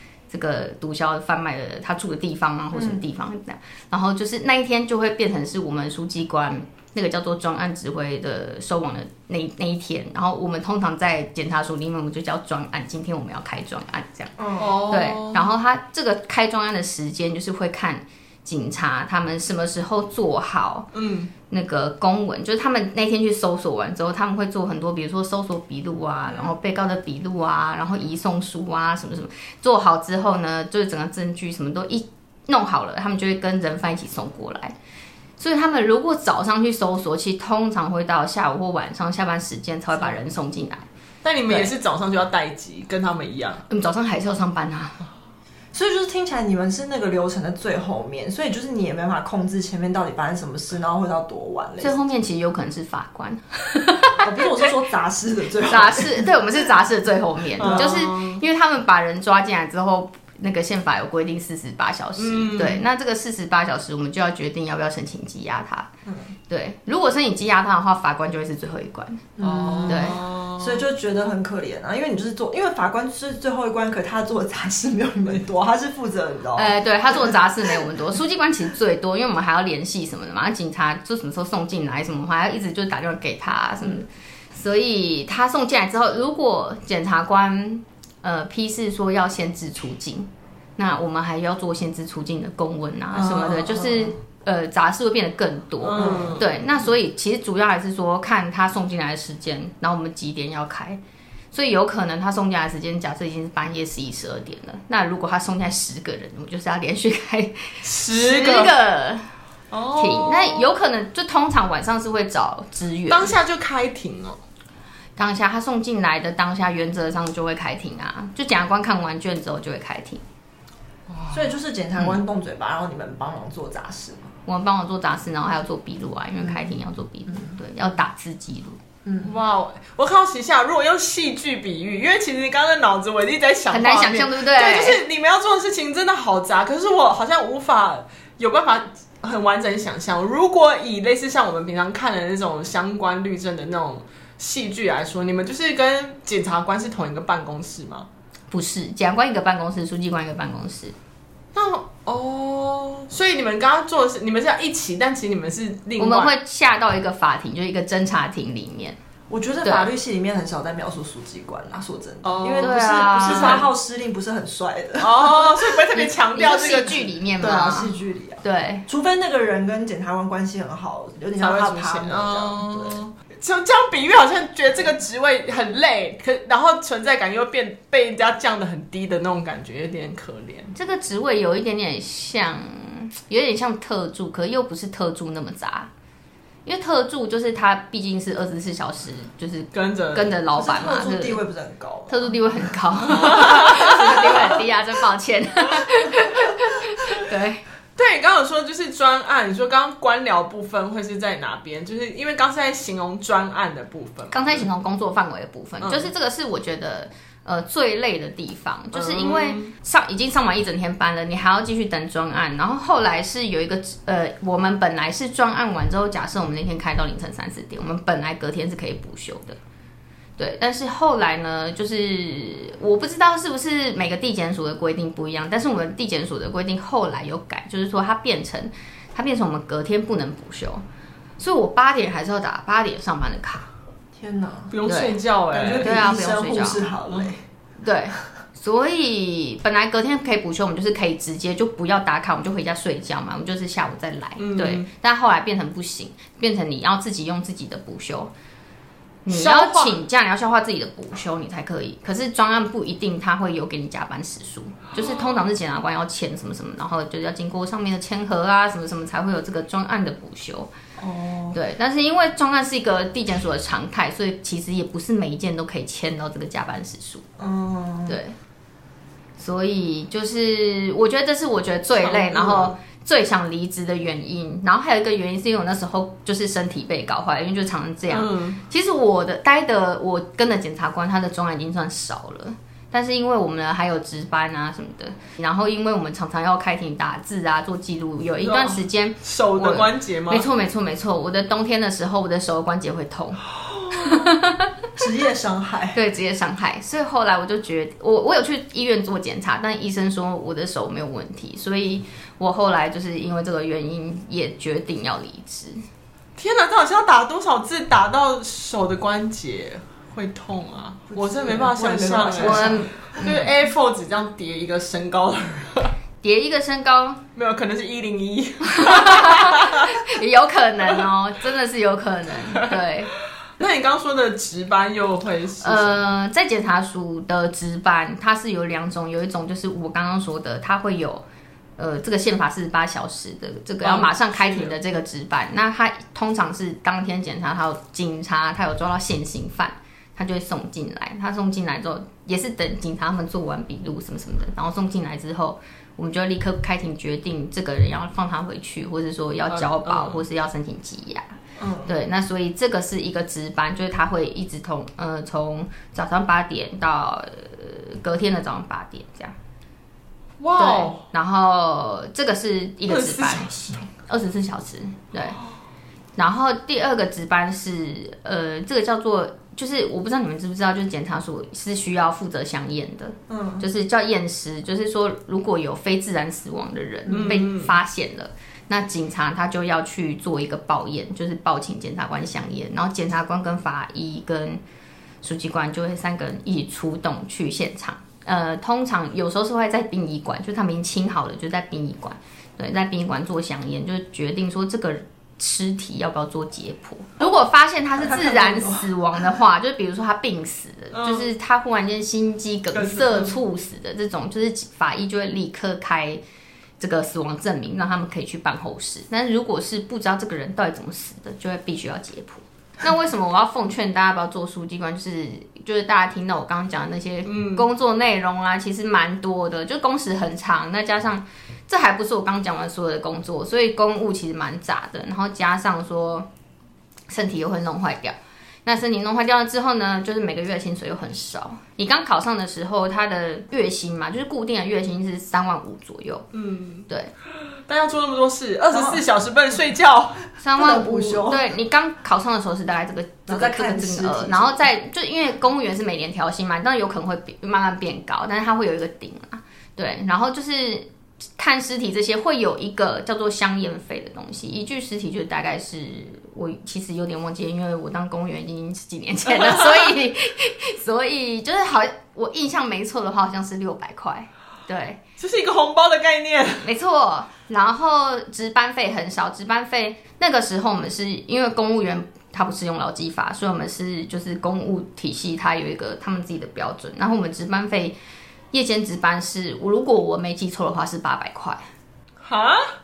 这个毒枭贩卖的他住的地方啊，或什么地方这样。然后就是那一天就会变成是我们书记官那个叫做专案指挥的收网的那那一天。然后我们通常在检察署里面我们就叫专案，今天我们要开专案这样。哦对，然后他这个开专案的时间就是会看警察他们什么时候做好，嗯，那个公文，就是他们那天去搜索完之后，他们会做很多，比如说搜索笔录啊，然后被告的笔录啊，然后移送书啊，什么什么，做好之后呢，就是整个证据什么都一弄好了，他们就会跟人贩一起送过来。所以他们如果早上去搜索，其实通常会到下午或晚上下班时间才会把人送进来。但你们也是早上就要待机，跟他们一样。嗯，早上还是要上班啊。所以就是听起来你们是那个流程的最后面，所以就是你也没办法控制前面到底发生什么事，然后会到多晚类似最后面其实有可能是法 官，哦不是我是说杂事的最后面 杂事，对我们是杂事的最后面，就是因为他们把人抓进来之后，那个宪法有规定四十八小时，对，那这个四十八小时我们就要决定要不要申请羁押他，对，如果申请羁押他的话，法官就会是最后一关，哦嗯对所以就觉得很可怜啊，因为你就是做，因为法官是最后一关，可他做的杂事没有你们多，他是负责你知哦道吗？呃，对他做的杂事没我们多， 书记官其实最多，因为我们还要联系什么的嘛，那警察就什么时候送进来，什么还要一直就打电话给他、什么的，所以他送进来之后，如果检察官呃批示说要限制出境，那我们还要做限制出境的公文啊什么的，哦就是呃杂事会变得更多。嗯对，那所以其实主要还是说看他送进来的时间，然后我们几点要开。所以有可能他送进来的时间，假设已经是半夜十一、十二点了。那如果他送进来十个人，我就是要连续开十个个庭。哦，那有可能就通常晚上是会找支援。当下就开庭哦。当下他送进来的当下，原则上就会开庭啊。就检察官看完卷之后就会开庭。所以就是检察官动嘴巴，然后你们帮忙做杂事嘛。我们帮我做杂事，然后还要做笔录啊，因为开庭要做笔录，对，要打字记录。哇、我好奇一下，如果用戏剧比喻，因为其实刚刚的脑子我一直在想画很面，难想象对不对对，就是你们要做的事情真的好杂，可是我好像无法有办法很完整想象。如果以类似像我们平常看的那种相关律政的那种戏剧来说，你们就是跟检察官是同一个办公室吗？不是，检察官一个办公室，书记官一个办公室。那哦，所以你们刚刚做的是你们是要一起，但其实你们是另外我们会下到一个法庭，就是一个侦查庭里面。我觉得对法律系里面很少在描述书记官啦，说真的，哦因为不是不对啊是三号司令，不是很帅的，哦，所以不会特别强你说调这戏个剧里面吗？对啊，戏剧里啊，对，除非那个人跟检察官关系很好，有点才像会他出趴现。模这样，对。哦，这样这样比喻好像觉得这个职位很累，可然后存在感又变被人家降的很低的那种感觉，有点可怜。这个职位有一点点像，有点像特助，可又不是特助那么杂，因为特助就是他毕竟是二十四小时，就是跟着跟着老板嘛，特殊对不地对？位不是很高吗？特助地位很高，特助地位很低啊，真抱歉。对，对，你刚刚有说就是专案，你说刚刚官僚部分会是在哪边？就是因为刚才在形容专案的部分嘛，刚才形容工作范围的部分，就是这个是我觉得。呃最累的地方，就是因为上已经上完一整天班了，你还要继续等专案，然后后来是有一个呃，我们本来是专案完之后，假设我们那天开到凌晨三四点，我们本来隔天是可以补休的。对，但是后来呢，就是我不知道是不是每个地检署的规定不一样，但是我们地检署的规定后来有改，就是说它变成它变成我们隔天不能补休，所以我八点还是要打八点上班的卡。天哪，不用睡觉哎、感觉比对啊医生不护用睡觉士好累。对，所以本来隔天可以补休，我们就是可以直接就不要打卡，我们就回家睡觉嘛，我们就是下午再来。嗯对，但后来变成不行，变成你要自己用自己的补休，你消要化请假，你要消化自己的补休，你才可以。可是专案不一定他会有给你加班时数，就是通常是检察官要签什么什么，然后就是要经过上面的签合啊，什么什么才会有这个专案的补休。哦，对，但是因为专案是一个地检署的常态，所以其实也不是每一件都可以签到这个加班时数。嗯，对，所以就是我觉得这是我觉得最忙累，碌然后最想离职的原因。然后还有一个原因是因为我那时候就是身体被搞坏，因为就常常这样。嗯，其实我的待的我跟的检察官他的专案已经算少了。但是因为我们还有值班啊什么的，然后因为我们常常要开庭打字啊做记录，有一段时间手的关节哦吗没？错，没错，没错。我的冬天的时候，我的手关节会痛，职业伤害， 对，职业伤害。所以后来我就觉得，我我有去医院做检查，但医生说我的手没有问题，所以我后来就是因为这个原因，也决定要离职。天哪，这好像要打多少字打到手的关节会痛啊！不知道我真的没办法想象、我也欸，没办法想象我就是 A4 纸这样叠一个身高的人，叠一个身高没有，可能是一零一。也有可能哦，真的是有可能。对，那你刚刚说的值班又会是什么？呃，在检察署的值班，它是有两种，有一种就是我刚刚说的，它会有。呃，这个宪法四十八小时的这个哦要马上开庭的这个值班，那他通常是当天检查，他有警察，他有抓到现行犯，他就会送进来。他送进来之后，也是等警察们做完笔录什么什么的，然后送进来之后，我们就立刻开庭决定这个人要放他回去，或者说要交保，嗯嗯或是要申请羁押。嗯，对，那所以这个是一个值班，就是他会一直从呃从早上八点到、呃、隔天的早上八点这样。哇哦，对，然后这个是一个值班24小时，二十四小时，对。然后第二个值班是呃，这个叫做就是我不知道你们知不知道，就是检察署是需要负责相验的，嗯，就是叫验尸，就是说如果有非自然死亡的人嗯被发现了。那警察他就要去做一个报验，就是报请检察官相验，然后检察官跟法医跟书记官就会三个人一起出动去现场。呃，通常有时候是会在殡仪馆，就他们已经清好了，就在殡仪馆，对，在殡仪馆做相验，就是决定说这个尸体要不要做解哦剖。如果发现他是自然死亡的话，就是比如说他病死的，嗯就是他忽然间心肌梗塞梗塞猝死的这种，就是法医就会立刻开这个死亡证明，让他们可以去办后事。但是如果是不知道这个人到底怎么死的，就会必须要解剖。那为什么我要奉劝大家不要做书记官？就是就是大家听到我刚刚讲的那些工作内容啦、其实蛮多的，就工时很长，那加上这还不是我刚讲完所有的工作，所以公务其实蛮杂的，然后加上说身体又会弄坏掉。那身体弄坏掉了之后呢，就是每个月的薪水又很少。你刚考上的时候，他的月薪嘛，就是固定的月薪是三万五左右，嗯，对，但要做那么多事，二十四小时不能睡觉， 三不万能五补休。对你刚考上的时候是大概这个然后这个再这个看尸金体额，然后再就因为公务员是每年调薪嘛，当然有可能会比慢慢变高，但是它会有一个顶啊，对，然后就是看尸体这些会有一个叫做香烟费的东西，一具尸体就大概是我其实有点忘记，因为我当公务员已经十几年前了， 所以所以就是好，我印象没错的话，好像是六百块，对。这是一个红包的概念。没错，然后值班费很少，值班费那个时候我们是因为公务员他不是用劳基法，所以我们是就是公务体系它有一个他们自己的标准，然后我们值班费夜间值班是，我如果我没记错的话是八百块，哈，